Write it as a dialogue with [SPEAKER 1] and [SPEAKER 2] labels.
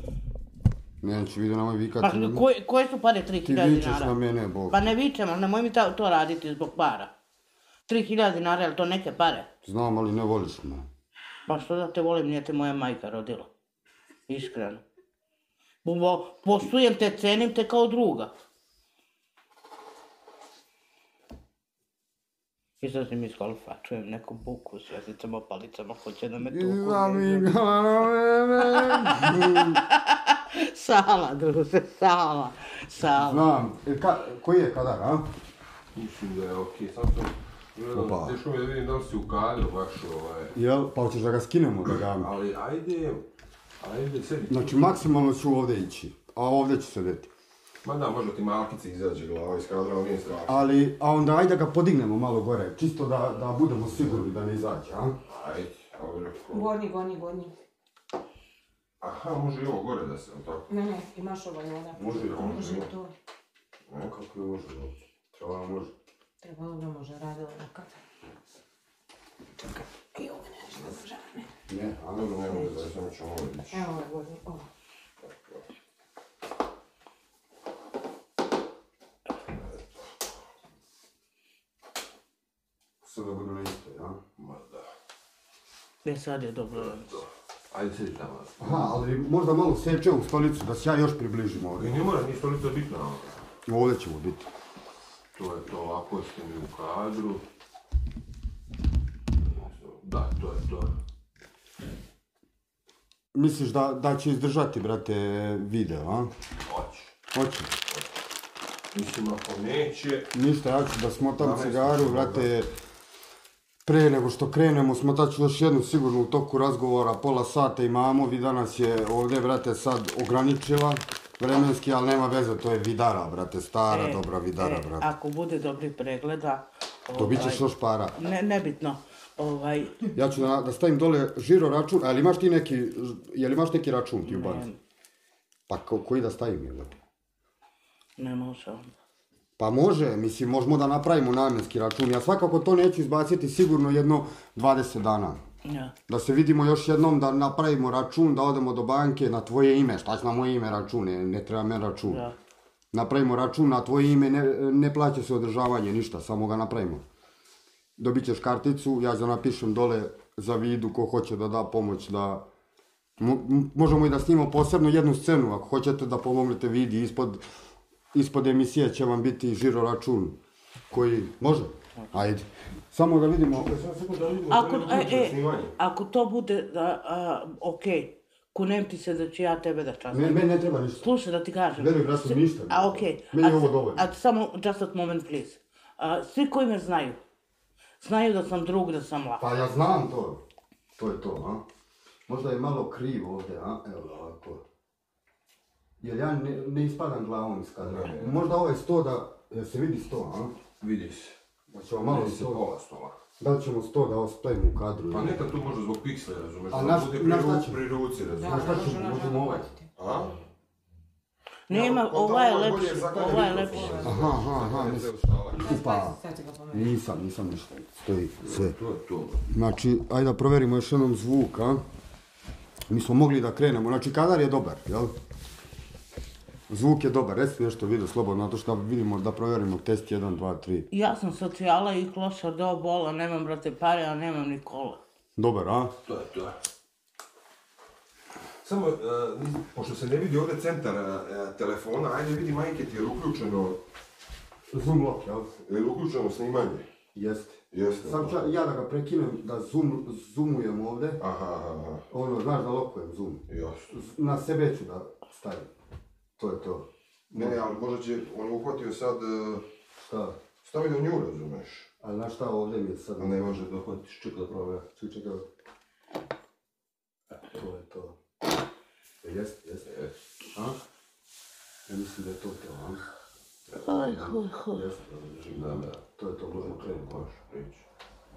[SPEAKER 1] Neću vidio nemoj vikati.
[SPEAKER 2] Pa koje, koje su pare 3000
[SPEAKER 1] Ti
[SPEAKER 2] dinara?
[SPEAKER 1] vičeš na mene, Bog.
[SPEAKER 2] Pa ne vičem, ali nemoj mi ta, to raditi zbog para. 3000 dinara, je li to neke pare?
[SPEAKER 1] Znam, ali ne voliš me.
[SPEAKER 2] Pa što da te volim, nije te moja majka rodila. Iskreno. Bubo, poštujem te, cenim te kao druga. Izlazim iz golfa, čujem neku buku s vezicama, palicama, hoće da me tuku.
[SPEAKER 1] Znam i na mene.
[SPEAKER 2] Sala, druže, sala, sala.
[SPEAKER 1] Znam. E, ka, koji je kadar, a?
[SPEAKER 3] Mislim da je okej, samo sam gledam,
[SPEAKER 1] Opa.
[SPEAKER 3] teško mi je da vidim da li si ukalio baš ovaj,
[SPEAKER 1] Jel, pa hoćeš da ga skinemo, da ga...
[SPEAKER 3] ali ajde, ajde, sedi.
[SPEAKER 1] Znači, maksimalno ću ovdje ići, a ovdje ću sedeti.
[SPEAKER 3] Ma da, možda ti malkice izađe glava iz kadra, ali nije strašno.
[SPEAKER 1] Ali, a onda ajde da ga podignemo malo gore, čisto da, da budemo sigurni da ne izađe, a?
[SPEAKER 3] Ajde, dobro.
[SPEAKER 4] Gornji, gornji, gornji.
[SPEAKER 3] Aha, može i ovo gore da se, jel tako?
[SPEAKER 4] Ne, ne, imaš ovaj voda.
[SPEAKER 3] Može, ja, može,
[SPEAKER 4] Može
[SPEAKER 3] ja.
[SPEAKER 4] i to.
[SPEAKER 3] O, kako je može, ovo. Treba nam može.
[SPEAKER 4] Trebalo da može radila nekad. Čekaj, i ovo nešto može raditi.
[SPEAKER 1] Ne, a?
[SPEAKER 3] Dobro, ne može, da samo ćemo ovo ići.
[SPEAKER 4] Evo ovaj gornji, ovo.
[SPEAKER 1] Sve da budu na istoj, a?
[SPEAKER 3] Ma da.
[SPEAKER 2] Ne, sad je dobro.
[SPEAKER 3] Ajde, sedi tamo.
[SPEAKER 1] Aha, ali možda malo seče u stolicu, da se ja još približim
[SPEAKER 3] I
[SPEAKER 1] ovdje.
[SPEAKER 3] ne mora, nije toliko bitno, ali.
[SPEAKER 1] Ovdje ćemo biti.
[SPEAKER 3] To je to, ovako ste mi u kadru. Da, to je to.
[SPEAKER 1] Misliš da, da će izdržati, brate, video, a?
[SPEAKER 3] Hoće.
[SPEAKER 1] Hoće.
[SPEAKER 3] Mislim, ako neće,
[SPEAKER 1] Ništa, ja ću da smotam
[SPEAKER 3] Dvanaest
[SPEAKER 1] cigaru,
[SPEAKER 3] minuta.
[SPEAKER 1] brate, pre nego što krenemo, smotat ću još jednu sigurno u toku razgovora, pola sata imamo, vi danas je ovdje, brate, sad ograničila vremenski, ali nema veze, to je vidara, brate, stara, dobra vidara,
[SPEAKER 2] e,
[SPEAKER 1] brate.
[SPEAKER 2] Ako bude dobri pregleda...
[SPEAKER 1] Dobit ćeš
[SPEAKER 2] ovaj,
[SPEAKER 1] još para.
[SPEAKER 2] Ne, nebitno. Ovaj,
[SPEAKER 1] Ja ću da, da stavim dole žiro račun, ali imaš ti neki, jel imaš neki račun ti u banci? Pa ko, koji da stavim, jel?
[SPEAKER 2] ne može on.
[SPEAKER 1] Pa može, mislim, možemo da napravimo namjenski račun. Ja svakako to neću izbaciti sigurno jedno 20 dana.
[SPEAKER 2] Ja.
[SPEAKER 1] Da se vidimo još jednom, da napravimo račun, da odemo do banke na tvoje ime. Šta će na moje ime račun, ne, ne treba me račun.
[SPEAKER 2] Da.
[SPEAKER 1] Napravimo račun na tvoje ime, ne, ne plaća se održavanje, ništa, samo ga napravimo. Dobit ćeš karticu, ja ću napišem dole za vidu ko hoće da da pomoć da... Mo- m- Možemo i da snimamo posebno jednu scenu, ako hoćete da pomognete vidi, ispod, ispod emisije će vam biti žiro račun koji... Može? Ajde. Samo da vidimo...
[SPEAKER 3] sad samo da vidimo
[SPEAKER 2] Ako,
[SPEAKER 3] da
[SPEAKER 2] e,
[SPEAKER 3] li
[SPEAKER 2] e,
[SPEAKER 3] e, snimanje.
[SPEAKER 2] ako to bude, a, a, ok, kunem ti se da ću ja tebe da častim.
[SPEAKER 1] Ne, meni ne treba ništa.
[SPEAKER 2] Slušaj da ti kažem.
[SPEAKER 1] Veruj, brate, ništa.
[SPEAKER 2] A okej.
[SPEAKER 1] Meni je
[SPEAKER 2] a-
[SPEAKER 1] ovo dovoljno.
[SPEAKER 2] A samo, just a moment, please. A, svi koji me znaju, znaju da sam drug, da sam lak.
[SPEAKER 1] Pa ja znam to. To je to, a? Možda je malo kriv ovdje, a? Evo ovako. Jer ja ne, ne ispadam glavom iz kadra. Možda ovo je sto da jel se vidi sto, a?
[SPEAKER 3] Vidi se.
[SPEAKER 1] Da ćemo malo
[SPEAKER 3] Vidi se
[SPEAKER 1] sto.
[SPEAKER 3] pola stola.
[SPEAKER 1] Da li ćemo sto da ostavimo u kadru.
[SPEAKER 3] Pa
[SPEAKER 1] ili?
[SPEAKER 3] nekad to može zbog piksela, razumeš?
[SPEAKER 1] A
[SPEAKER 3] A
[SPEAKER 1] naš-
[SPEAKER 3] naš, bude pri,
[SPEAKER 1] naš šta
[SPEAKER 3] ru,
[SPEAKER 1] će?
[SPEAKER 3] pri ruci,
[SPEAKER 1] A
[SPEAKER 3] razumeš?
[SPEAKER 1] šta ćemo,
[SPEAKER 4] može
[SPEAKER 1] možemo
[SPEAKER 4] nažalost
[SPEAKER 1] ovaj?
[SPEAKER 4] uhvatiti.
[SPEAKER 3] A?
[SPEAKER 2] Nema,
[SPEAKER 3] Ja, pa
[SPEAKER 2] ova je
[SPEAKER 3] dobro, bolje
[SPEAKER 2] lepši,
[SPEAKER 3] zaklanja
[SPEAKER 2] ova je
[SPEAKER 3] mikrofon.
[SPEAKER 2] lepši.
[SPEAKER 1] Aha, aha, aha,
[SPEAKER 3] Ne
[SPEAKER 1] mislim.
[SPEAKER 3] znam šta ovaj.
[SPEAKER 1] Upa.
[SPEAKER 4] Sad ću ga pomenuti.
[SPEAKER 1] Nisam, nisam ništa. Stoji sve.
[SPEAKER 3] To je to.
[SPEAKER 1] Znači, ajde da proverimo još jednom zvuk, a? Mi smo mogli da krenemo. Znači, kadar je dobar, jel? Zvuk je dobar. Reci nešto video slobodno, zato što vidimo da proverimo test 1, 2, 3.
[SPEAKER 2] Ja sam socijala i kloša do bola, nemam brate pare, a nemam ni kola.
[SPEAKER 1] Dobar, a?
[SPEAKER 3] To je to. Samo, uh, pošto se ne vidi ovdje centar uh, telefona, ajde vidi majke ti je li uključeno,
[SPEAKER 1] Zoom lock, jel?
[SPEAKER 3] je li uključeno snimanje?
[SPEAKER 1] Jeste.
[SPEAKER 3] Jeste.
[SPEAKER 1] Sam ča, ja da ga prekinem, da zoom, zoomujem ovde.
[SPEAKER 3] Aha, aha, aha.
[SPEAKER 1] Ono, znaš da lokujem zoom.
[SPEAKER 3] Jasno.
[SPEAKER 1] Z- Na sebe ću da stavim. To je to.
[SPEAKER 3] Ne, ne, ali možda će, on je uhvatio sad, uh,
[SPEAKER 1] Šta?
[SPEAKER 3] stavi na nju, razumeš?
[SPEAKER 1] Ali znaš šta ovde mi je sad?
[SPEAKER 3] Ne može da uhvatiš, čekaj da probaj.
[SPEAKER 1] Ču, čekaj. E, To je to. E, Jeste, jeste. A? Ja mislim da je to to, a?
[SPEAKER 2] Aj, hoj, hoj.
[SPEAKER 1] Jeste, dobro, držim.
[SPEAKER 3] Da, da.
[SPEAKER 1] To je to, možemo krenuti.
[SPEAKER 3] Možeš prići.